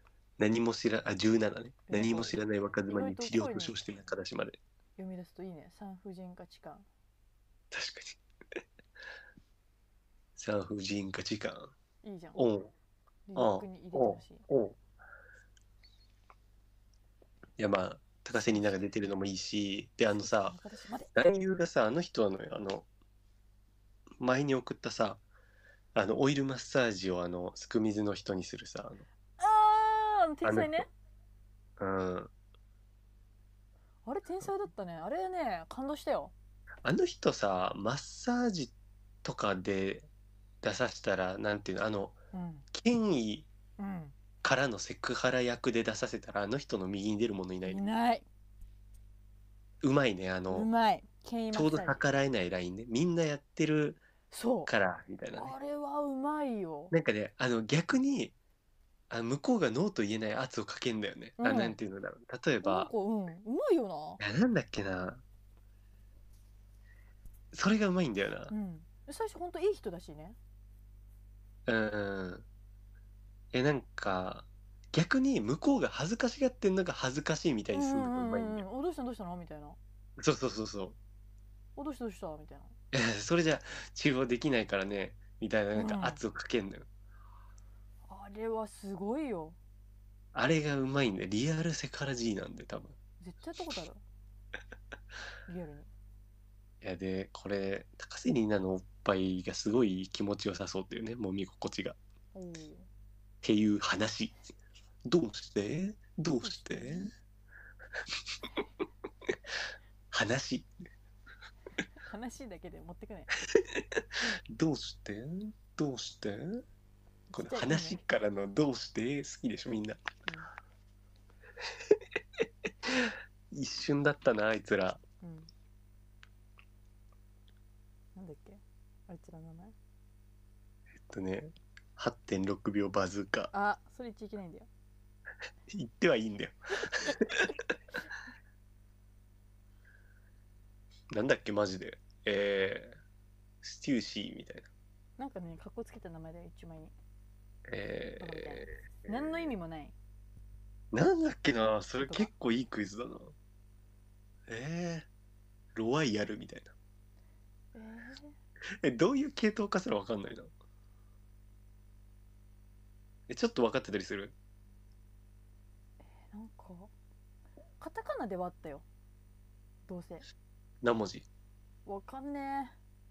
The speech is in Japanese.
何も知らあ17ね何も知らない若妻に治療保障して中出しまで読み出すといいね産婦人科痴漢確かに 産婦人科痴漢いいじゃんおうリンクに入れてほしいおいやまあ高瀬里奈が出てるのもいいしであのさ私まで男優がさあの人はあのあの前に送ったさあのオイルマッサージをあのすく水の人にするさあーあの天才ねあの,、うん、あれ天才だったねあれね感動したよあの人さマッサージとかで出させたらなんていうのあのうん権威うんからのセクハラ役で出させたらあの人の右に出るものいないいねないうまいねあうのまい権威マちょうッどサージ逆らえないラインねみんなやってるそうからみたいなねあれはうまいよなんかねあの逆にあ向こうがノーと言えない圧をかけんだよね、うあんなんていうのだろう例えなんばかうんうまいよいやなんだっけなそれがうまいんだよななうん最初ほんといい人だしねうん、えなんか逆に向こうが恥ずかしがってんのが恥ずかしいみたういんにするのがううまいんんだよ、うんおどうしたのどうしたのみたいなそうそうそうそう おどうしたどうしたみたいなえそれじゃ治療できないからねみたいななんうんか圧をかけんだよ、あれはすごいよあれがうまいんだよリアルセカラジーなんで多分絶対やった ことあるリアルにいやでこれ高瀬里奈のおっぱいがすごい気持ちよさそうっていうね揉み心地がっおーていう話どうしてどうして話話だけで持ってくねどうしてどうしてこのちっちゃいね話からの「どうして?」好きでしょみんな一瞬だったなあいつらうんなんだっけあいつらの名前えっとね8.6秒バズーカあそれ言っちゃいけないんだよ言ってはいいんだよなんだっけマジでえー、ステューシーみたいななんかねかっこつけた名前だよ一丁前にえなんだっけー、何の意味もないなんだっけなそれ結構いいクイズだなえー、ロワイヤルみたいなえー、えどういう系統かすらわかんないなえちょっと分かってたりするなんかカタカナではあったよどうせ何文字わかんね